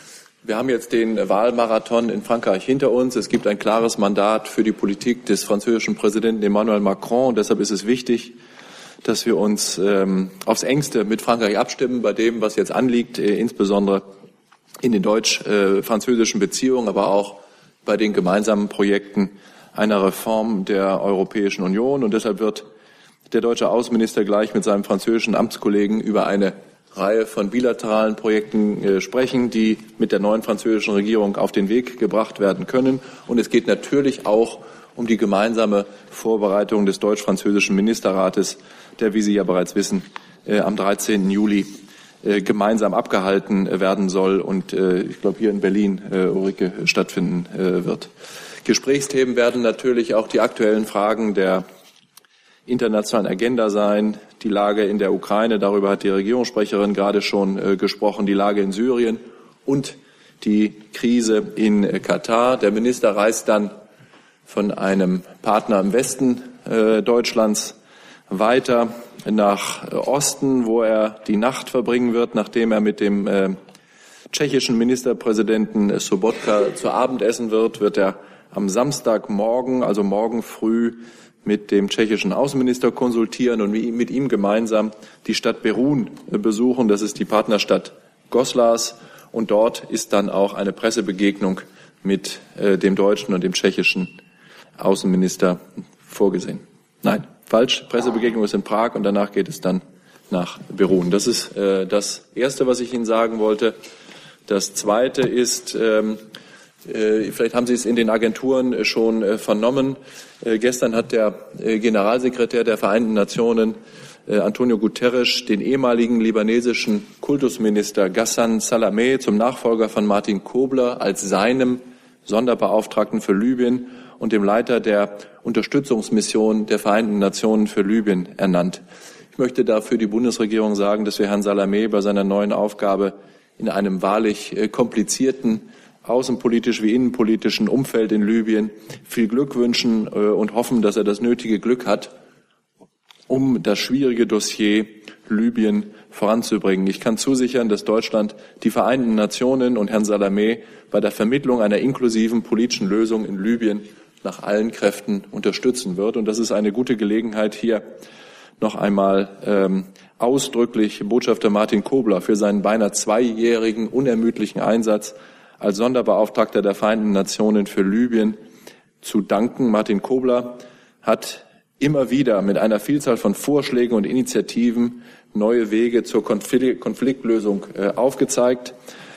Wir haben jetzt den Wahlmarathon in Frankreich hinter uns. Es gibt ein klares Mandat für die Politik des französischen Präsidenten Emmanuel Macron. Und deshalb ist es wichtig, dass wir uns ähm, aufs engste mit Frankreich abstimmen bei dem, was jetzt anliegt, äh, insbesondere in den deutsch-französischen Beziehungen, aber auch bei den gemeinsamen Projekten einer Reform der Europäischen Union. Und deshalb wird der deutsche Außenminister gleich mit seinem französischen Amtskollegen über eine Reihe von bilateralen Projekten äh, sprechen, die mit der neuen französischen Regierung auf den Weg gebracht werden können. Und es geht natürlich auch um die gemeinsame Vorbereitung des deutsch-französischen Ministerrates, der, wie Sie ja bereits wissen, äh, am 13. Juli äh, gemeinsam abgehalten werden soll und ich glaube hier in Berlin, Ulrike, stattfinden wird. Gesprächsthemen werden natürlich auch die aktuellen Fragen der internationalen Agenda sein, die Lage in der Ukraine, darüber hat die Regierungssprecherin gerade schon äh, gesprochen, die Lage in Syrien und die Krise in äh, Katar. Der Minister reist dann von einem Partner im Westen äh, Deutschlands weiter nach äh, Osten, wo er die Nacht verbringen wird, nachdem er mit dem äh, tschechischen Ministerpräsidenten Sobotka zu Abend essen wird, wird er am Samstagmorgen, also morgen früh, mit dem tschechischen Außenminister konsultieren und mit ihm gemeinsam die Stadt Berun besuchen. Das ist die Partnerstadt Goslas. Und dort ist dann auch eine Pressebegegnung mit äh, dem deutschen und dem tschechischen Außenminister vorgesehen. Nein, falsch. Pressebegegnung ist in Prag und danach geht es dann nach Berun. Das ist äh, das Erste, was ich Ihnen sagen wollte. Das Zweite ist, ähm, äh, vielleicht haben Sie es in den Agenturen äh, schon äh, vernommen. Gestern hat der Generalsekretär der Vereinten Nationen Antonio Guterres den ehemaligen libanesischen Kultusminister Ghassan Salameh zum Nachfolger von Martin Kobler als seinem Sonderbeauftragten für Libyen und dem Leiter der Unterstützungsmission der Vereinten Nationen für Libyen ernannt. Ich möchte dafür die Bundesregierung sagen, dass wir Herrn Salameh bei seiner neuen Aufgabe in einem wahrlich komplizierten außenpolitisch wie innenpolitischen Umfeld in Libyen viel Glück wünschen äh, und hoffen, dass er das nötige Glück hat, um das schwierige Dossier Libyen voranzubringen. Ich kann zusichern, dass Deutschland die Vereinten Nationen und Herrn Salamé bei der Vermittlung einer inklusiven politischen Lösung in Libyen nach allen Kräften unterstützen wird. Und das ist eine gute Gelegenheit, hier noch einmal ähm, ausdrücklich Botschafter Martin Kobler für seinen beinahe zweijährigen unermüdlichen Einsatz als Sonderbeauftragter der Vereinten Nationen für Libyen zu danken. Martin Kobler hat immer wieder mit einer Vielzahl von Vorschlägen und Initiativen neue Wege zur Konfliktlösung äh, aufgezeigt.